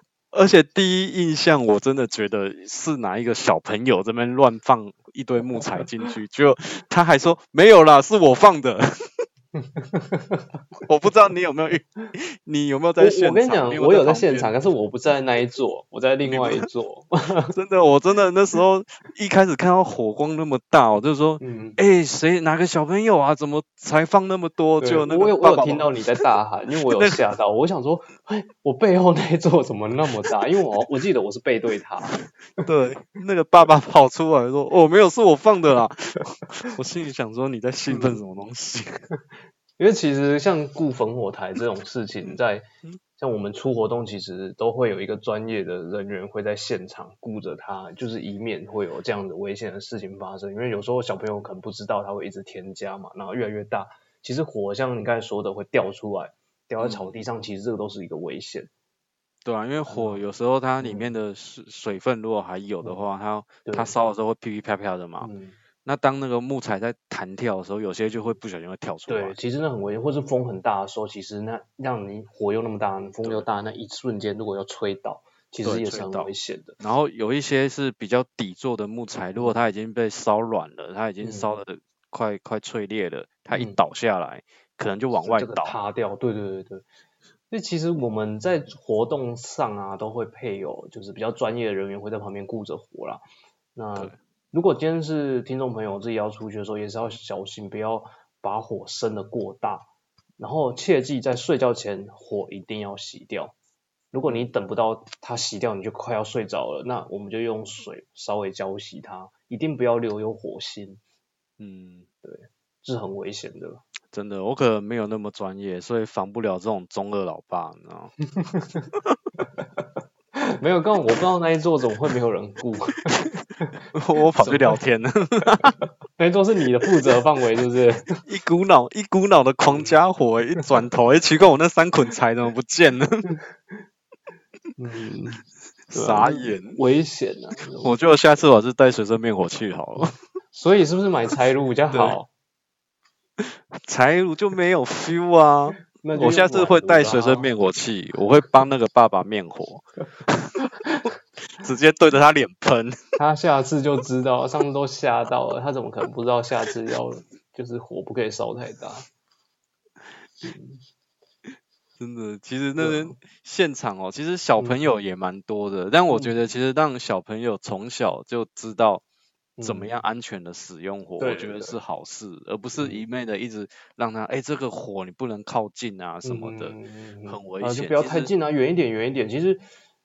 而且第一印象，我真的觉得是哪一个小朋友这边乱放一堆木材进去，就他还说没有啦，是我放 的。我不知道你有没有遇，你有没有在现场？我我跟你讲因为，我有在旁现边场，可是我不在那一座，我在另外一 座。真的，我真的那时候一开始看到火光那么大，我就说，嗯，哎、谁哪个小朋友啊，怎么才放那么多？对就那我有个我爸有爸听到你在大喊，因为我有吓到，我想说，哎，我背后那一座怎么那么大？因为我我记得我是背对他，对，那个爸爸跑出来说，哦，没有，是我放的 啦。我心里想说，你在兴奋什么东西？因为其实像雇烽火台这种事情，在嗯像我们出活动，其实都会有一个专业的人员会在现场顾着它，就是以免会有这样的危险的事情发生。因为有时候小朋友可能不知道，它会一直添加嘛，然后越来越大，其实火像你刚才说的会掉出来，掉嗯在草地上，其实这个都是一个危险。对啊，因为嗯火有时候它里面的水水分如果还有的话，它嗯对它烧的时候会噼噼啪啪的嘛。嗯，那当那个木材在弹跳的时候，有些就会不小心会跳出对，来。其实那很危险，或是风很大的时候，其实那让你火又那么大，风又大，那一瞬间如果要吹倒，其实对也是吹很倒危险的。然后有一些是比较底座的木材，如果它已经被烧软了，它已经烧的快、快脆裂了，它一嗯倒下来，可能就往外这个倒。塌掉，对对对对。所以其实我们在活动上啊，都会配有就是比较专业的人员会在旁边顾着火啦。那对如果今天是听众朋友自己要出去的时候，也是要小心，不要把火升得过大。然后切记在睡觉前火一定要熄掉。如果你等不到它熄掉，你就快要睡着了，那我们就用水稍微浇熄它，一定不要留有火星，嗯，这是很危险的。 真的，我可能没有那么专业，所以防不了这种中二老爸，你知道吗？ 没有，刚我不知道那一座怎么会没有人顾，我跑去聊天了，那一座哎是你的负责范围，是不是？一股脑一股脑的狂加火，一转头，哎、奇怪，我那三捆柴怎么不见 了？嗯，对啊傻眼！危险啊！我觉得下次我还是带随身灭火器好 了，所以是不 是买柴炉比较好？柴炉就没有 feel 啊。那就我下次会带随身面。灭火器，我会帮那个爸爸灭 火，直接对着他脸喷。啊他下次就知道，上次都吓到了，他怎么可能不知道下次要就是火不可以烧太大？真的，其实那对啊嗯边现场哦，其实小朋友也蛮多的，但我觉得其实让小朋友从小就知道怎么嗯样安全的使用火，对我觉对得对是好事，而不是嗯一昧的一直让他，哎，这个火你不能靠近啊什么的。嗯嗯嗯嗯很危啊就险不要其太实近啊，远一点，远一点。其实